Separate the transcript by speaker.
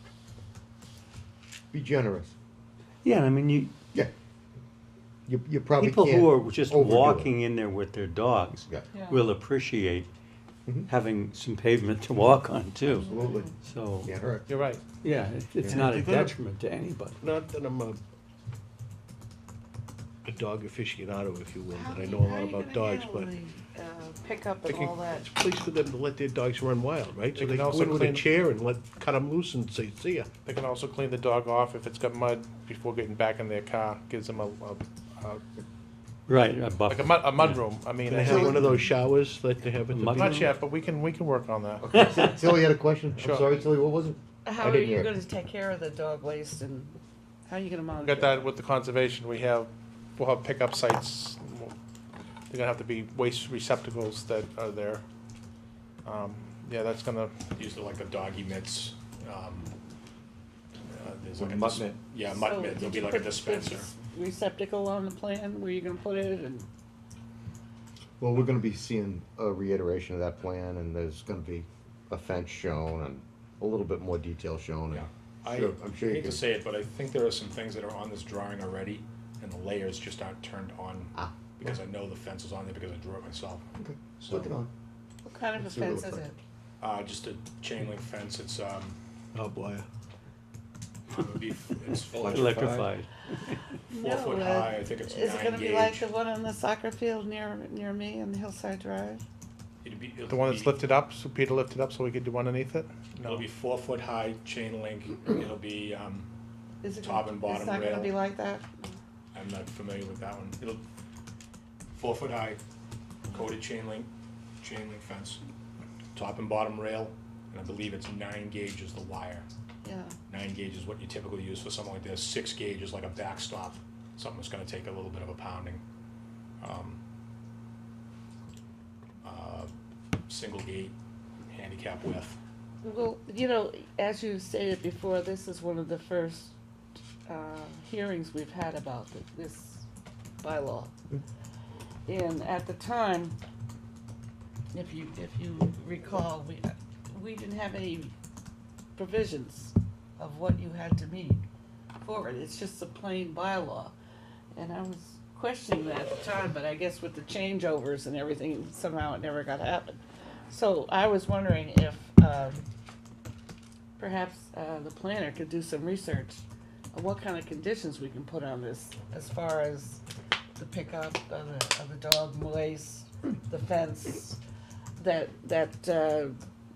Speaker 1: Be generous.
Speaker 2: Yeah, I mean, you,
Speaker 1: Yeah. You, you probably
Speaker 2: people
Speaker 1: can't
Speaker 2: who are just
Speaker 1: overdo it.
Speaker 2: walking in there with their dogs
Speaker 1: Yeah,
Speaker 3: Yeah.
Speaker 2: will appreciate having some pavement to walk on too.
Speaker 1: Mm-hmm. absolutely.
Speaker 2: So,
Speaker 1: Can't hurt.
Speaker 4: You're right.
Speaker 2: yeah, it- it's
Speaker 1: Yeah.
Speaker 2: not a
Speaker 4: They're gonna-
Speaker 2: detriment to anybody.
Speaker 4: Not that I'm a a dog aficionado, if you will,
Speaker 3: How
Speaker 4: but I
Speaker 3: do-
Speaker 4: know a
Speaker 3: how
Speaker 4: lot
Speaker 3: are you
Speaker 4: about
Speaker 3: gonna
Speaker 4: dogs,
Speaker 3: handle
Speaker 4: but.
Speaker 3: the, uh, Pickup and
Speaker 4: thinking
Speaker 3: all that.
Speaker 4: It's a place for them to let their dogs run wild, right? So they
Speaker 5: They can
Speaker 4: can go
Speaker 5: also
Speaker 4: in with a
Speaker 5: clean-
Speaker 4: chair and let, cut them loose and say, see ya.
Speaker 5: They can also clean the dog off if it's got mud before getting back in their car. Gives them a, a, a
Speaker 2: Right, a
Speaker 5: like a
Speaker 2: buffer.
Speaker 5: mud, a mud room. I mean,
Speaker 4: Can they
Speaker 5: I
Speaker 4: have
Speaker 5: think-
Speaker 4: one of those showers that they have at the
Speaker 2: Mud-
Speaker 5: not
Speaker 4: beach?
Speaker 5: yet, but we can we can work on that.
Speaker 1: Okay, Till- Tilly had a question. I'm
Speaker 5: Sure.
Speaker 1: sorry, Tilly, what was it? I
Speaker 3: How are
Speaker 1: didn't
Speaker 3: you
Speaker 1: hear.
Speaker 3: gonna take care of the dog waste and how are you gonna
Speaker 5: We
Speaker 3: monitor?
Speaker 5: got that with the conservation. We have we'll have pickup sites. They're gonna have to be waste receptacles that are there. Um, yeah, that's gonna
Speaker 6: usually like the dog emits. Um, uh, there's like a
Speaker 1: Mutt
Speaker 6: dis-
Speaker 1: mitt.
Speaker 6: Yeah,
Speaker 3: So,
Speaker 6: mutt mitt.
Speaker 3: did
Speaker 6: There'll be
Speaker 3: you
Speaker 6: like a
Speaker 3: put this
Speaker 6: dispenser.
Speaker 3: Receptacle on the plan where you're gonna put it and,
Speaker 1: Well, we're gonna be seeing a reiteration of that plan, and there's gonna be a fence shown and a little bit more detail shown. and-
Speaker 6: I,
Speaker 1: Sure, I'm sure you
Speaker 6: hate
Speaker 1: can.
Speaker 6: to say it, but I think there are some things that are on this drawing already, and the layers just aren't turned on
Speaker 1: Ah.
Speaker 6: because I know the fence was on there because I drew it myself.
Speaker 1: Okay,
Speaker 6: So,
Speaker 1: look it on.
Speaker 3: what kind of a
Speaker 1: Let's see what it
Speaker 3: fence
Speaker 1: looks
Speaker 3: is
Speaker 1: like.
Speaker 3: it?
Speaker 6: Uh, just a chain link fence. It's um,
Speaker 4: Oh, boy.
Speaker 6: it would be, it's
Speaker 2: Electrified.
Speaker 6: four
Speaker 3: No,
Speaker 6: foot
Speaker 3: uh,
Speaker 6: high. I think it's
Speaker 3: Is
Speaker 6: nine
Speaker 3: it gonna
Speaker 6: gauge.
Speaker 3: be like the one on the soccer field near, near me on the Hillside Drive?
Speaker 6: It'd be- it'll
Speaker 5: the one that's
Speaker 6: be-
Speaker 5: lifted up. So Peter lifted up so we could do underneath it.
Speaker 6: It'll be four foot high chain link. It'll be um,
Speaker 3: Is it?
Speaker 6: Top
Speaker 3: gonna-
Speaker 6: and bottom
Speaker 3: It's not gonna
Speaker 6: rail.
Speaker 3: be like that?
Speaker 6: I'm not familiar with that one. It'll, four foot high, coated chain link, chain link fence, top and bottom rail, and I believe it's nine gauge is the wire.
Speaker 3: Yeah,
Speaker 6: Nine gauge is what you typically use for something like this, six gauge is like a backstop, something that's gonna take a little bit of a pounding. Um, uh, Single gate, handicap width,
Speaker 3: well, you know, as you stated before, this is one of the first, uh, hearings we've had about th- this bylaw. And at the time, if you, if you recall, we, we didn't have any provisions of what you had to meet for it, it's just a plain bylaw. And I was questioning that at the time, but I guess with the changeovers and everything, somehow it never got happened. So I was wondering if, um, perhaps, uh, the planner could do some research on what kind of conditions we can put on this as far as the pickup of the, of the dog waste, the fence, that, that, uh,
Speaker 4: Well,